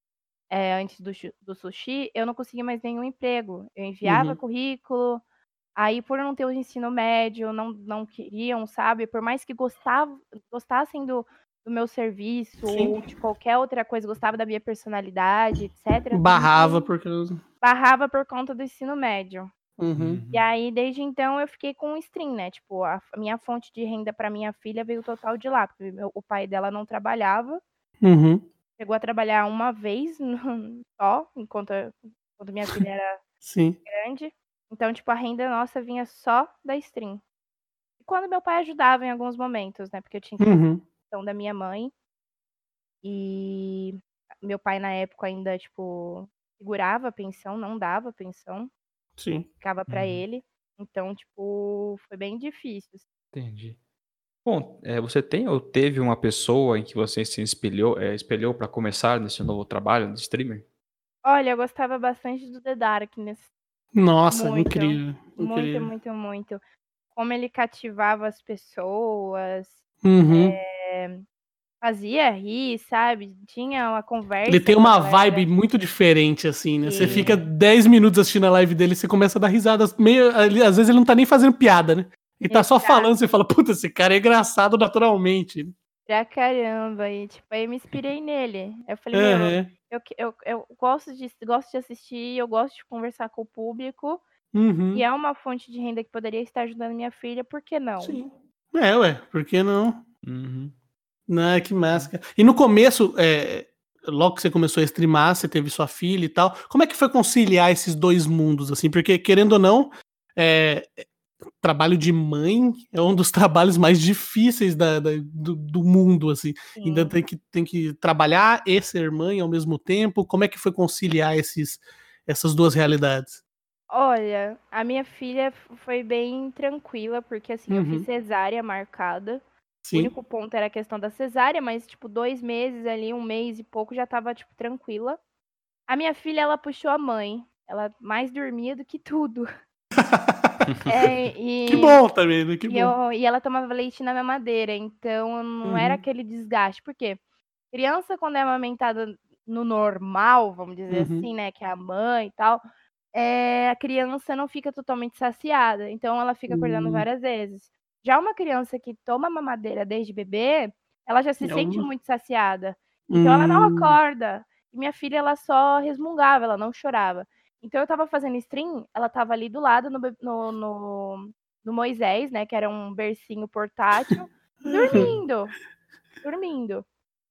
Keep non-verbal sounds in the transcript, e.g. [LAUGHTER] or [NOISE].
é, antes do, do sushi, eu não consegui mais nenhum emprego. Eu enviava Uhum. currículo, aí por não ter o ensino médio, não, não queriam, sabe? Por mais que gostavam, gostassem do, do meu serviço Sim. ou de qualquer outra coisa, gostava da minha personalidade, etc. Barrava ninguém por causa. barrava por conta do ensino médio. Uhum. E aí, desde então, eu fiquei com o stream, né? Tipo, a minha fonte de renda para minha filha veio total de lá, porque meu- o pai dela não trabalhava, Uhum. chegou a trabalhar uma vez [LAUGHS] no- só, enquanto, enquanto minha filha era Sim. grande. Então, tipo, a renda nossa vinha só da stream. E quando meu pai ajudava em alguns momentos, né? Porque eu tinha que fazer Uhum. questão da minha mãe. E meu pai, na época, ainda, tipo, segurava a pensão, não dava a pensão, Sim. ficava para Uhum. ele. Então, tipo, foi bem difícil. Entendi. Bom, é, você tem ou teve uma pessoa em que você se espelhou, é, espelhou para começar nesse novo trabalho de streamer? Olha, eu gostava bastante do The Darkness. Nossa, Muito. incrível. Muito, incrível. muito, muito. Como ele cativava as pessoas, Uhum. eh, fazia rir, sabe? Tinha uma conversa. Ele tem uma vibe muito diferente, assim, né? Você fica 10 minutos assistindo a live dele e você começa a dar risadas meio. Às vezes ele não tá nem fazendo piada, né? Ele tá só falando, você fala, puta, esse cara é engraçado naturalmente. Pra caramba. E, tipo, aí eu me inspirei nele. Eu falei, meu, Aham. Eu, que- eu, eu gosto, de, gosto de assistir, eu gosto de conversar com o público. Uhum. E é uma fonte de renda que poderia estar ajudando minha filha, por que não? Sim. É, ué, por que não? Uhum. Não, que máscara. E no começo, é, logo que você começou a streamar, você teve sua filha e tal. Como é que foi conciliar esses dois mundos, assim? Porque, querendo ou não, é, trabalho de mãe é um dos [LAUGHS] trabalhos mais difíceis da, da- do, do mundo, assim. Ainda Sim. tem que, tem que trabalhar e ser mãe ao mesmo tempo. Como é que foi conciliar esses, essas duas realidades? Olha, a minha filha foi bem tranquila, porque assim, eu Uhum. fiz cesárea marcada. O Sim. único ponto era a questão da cesárea, mas, tipo, dois meses ali, um mês e pouco, já tava, tipo, tranquila. A minha filha, ela puxou a mãe. Ela mais dormia do que tudo. [LAUGHS] É, e, [LAUGHS] Que bom também, né? Que e, bom. eu- e ela tomava leite na mamadeira, então não era Uhum. aquele desgaste. Por quê? Criança, quando é amamentada no normal, vamos dizer Uhum. assim, né, que é a mãe e tal, é, a criança não fica totalmente saciada, então ela fica acordando Hum. várias vezes. Já uma criança que toma mamadeira desde bebê, ela já se É sente muito saciada. Então ela não Hum. acorda. E minha filha, ela só resmungava, ela não chorava. Então eu tava fazendo stream, ela tava ali do lado no, no, no, no Moisés, né? Que era um bercinho portátil, [LAUGHS] dormindo. dormindo.